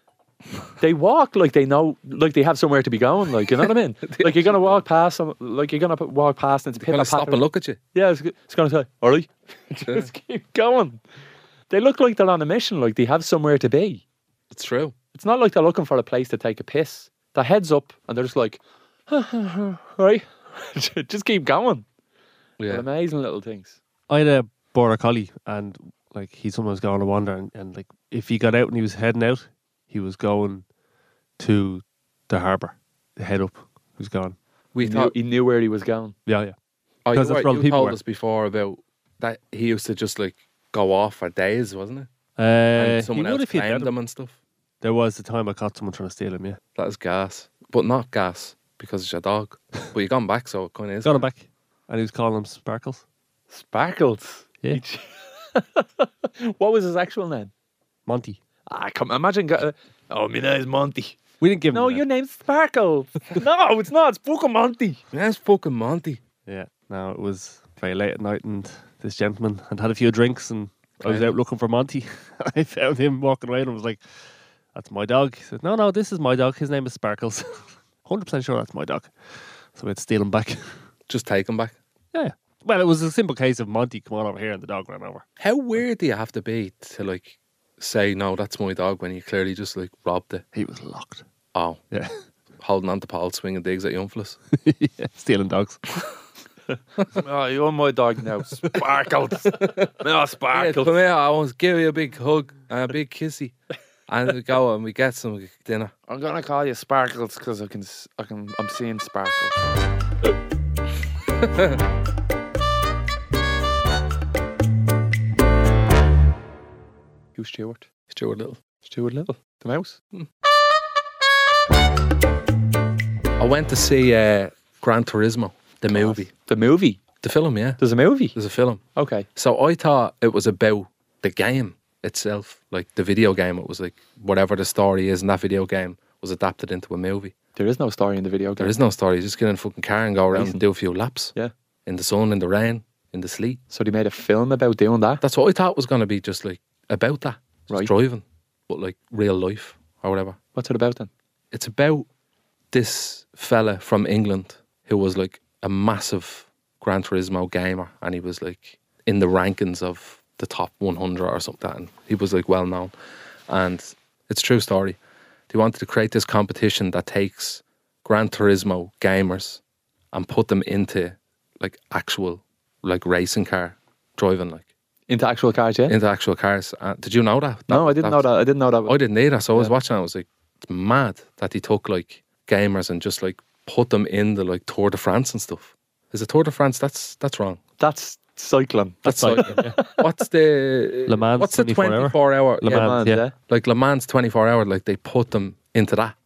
they walk like they know, like they have somewhere to be going. Like you know what I mean? like you're gonna walk past some, like you're gonna p- walk past, and it's Gonna pitter stop patter. and look at you. Yeah, it's, it's gonna say, "All right, just keep going." They look like they're on a mission. Like they have somewhere to be. It's true. It's not like they're looking for a place to take a piss. Their heads up, and they're just like, "All right, just keep going." They're Yeah. Amazing little things. I had a border collie, and like he sometimes go on a wander, and, and like if he got out and he was heading out, he was going to the harbour, head up. He was gone. We He knew, thought he knew where he was going. Yeah, yeah. oh, you, because that's were- where all you the people told were. us before about that he used to just like go off for days, wasn't it? Uh, And someone he would else if he'd let claimed him. them and stuff. There was a time I caught someone trying to steal him. Yeah, That is gas, but not gas because it's your dog. but you gone back, so it kind of is. got him back, and he was calling him Sparkles. Sparkles. Yeah. what was his actual name? Monty. I come imagine. Go, uh, oh, my name's Monty. We didn't give him. No, the your name's Sparkle. no, it's not. It's fucking Monty. Yeah, it's fucking Monty. Yeah. Now it was very late at night, and this gentleman had had a few drinks, and I was Right. out looking for Monty. I found him walking away, and I was like, "That's my dog." He said, "No, no, this is my dog. His name is Sparkles. Hundred percent sure that's my dog." So we had to steal him back. Just take him back. yeah. yeah. Well, it was a simple case of Monty come on over here, and the dog ran over. How weird do you have to be to like say no, that's my dog when you clearly just like robbed it? He was locked. Oh, Yeah. holding on to Paul, swinging digs at young fellas. yeah. Stealing dogs. oh, you're my dog now. Sparkles. no, Yeah, Sparkles. come here, I want to give you a big hug and a big kissy, and we go and we get some dinner. I'm gonna call you Sparkles because I can, s- I can, I'm seeing Sparkles. Who's Stewart? Stuart Little. Stewart Little, the mouse. I went to see uh, Gran Turismo, the movie, The movie. the film. Yeah, There's a movie. there's a film. Okay. So I thought it was about the game itself, like the video game. It was like whatever the story is in that video game was adapted into a movie. There is no story in the video game. There is no story. You just get in a fucking car and go around Amazing. and do a few laps Yeah. in the sun, in the rain, in the sleet. So they made a film about doing that. That's what I thought was going to be just like about that, just Right. driving, but like real life or whatever. What's it about then? It's about this fella from England who was like a massive Gran Turismo gamer, and he was like in the rankings of the top 100 or something. And he was like well known, and it's a true story. They wanted to create this competition that takes Gran Turismo gamers and put them into like actual like racing car driving like Into actual cars, yeah? into actual cars. Uh, did you know that? no, I didn't know that. I didn't know that. I didn't either. So I was watching. I was like, it's mad that he took like gamers and just like put them in the like Tour de France and stuff. Is it Tour de France? That's that's wrong. That's cycling. That's like what's the Le Mans What's the 24 hour? twenty-four hour? Le yeah, Mans. yeah. like Le Mans twenty-four hour. Like they put them into that.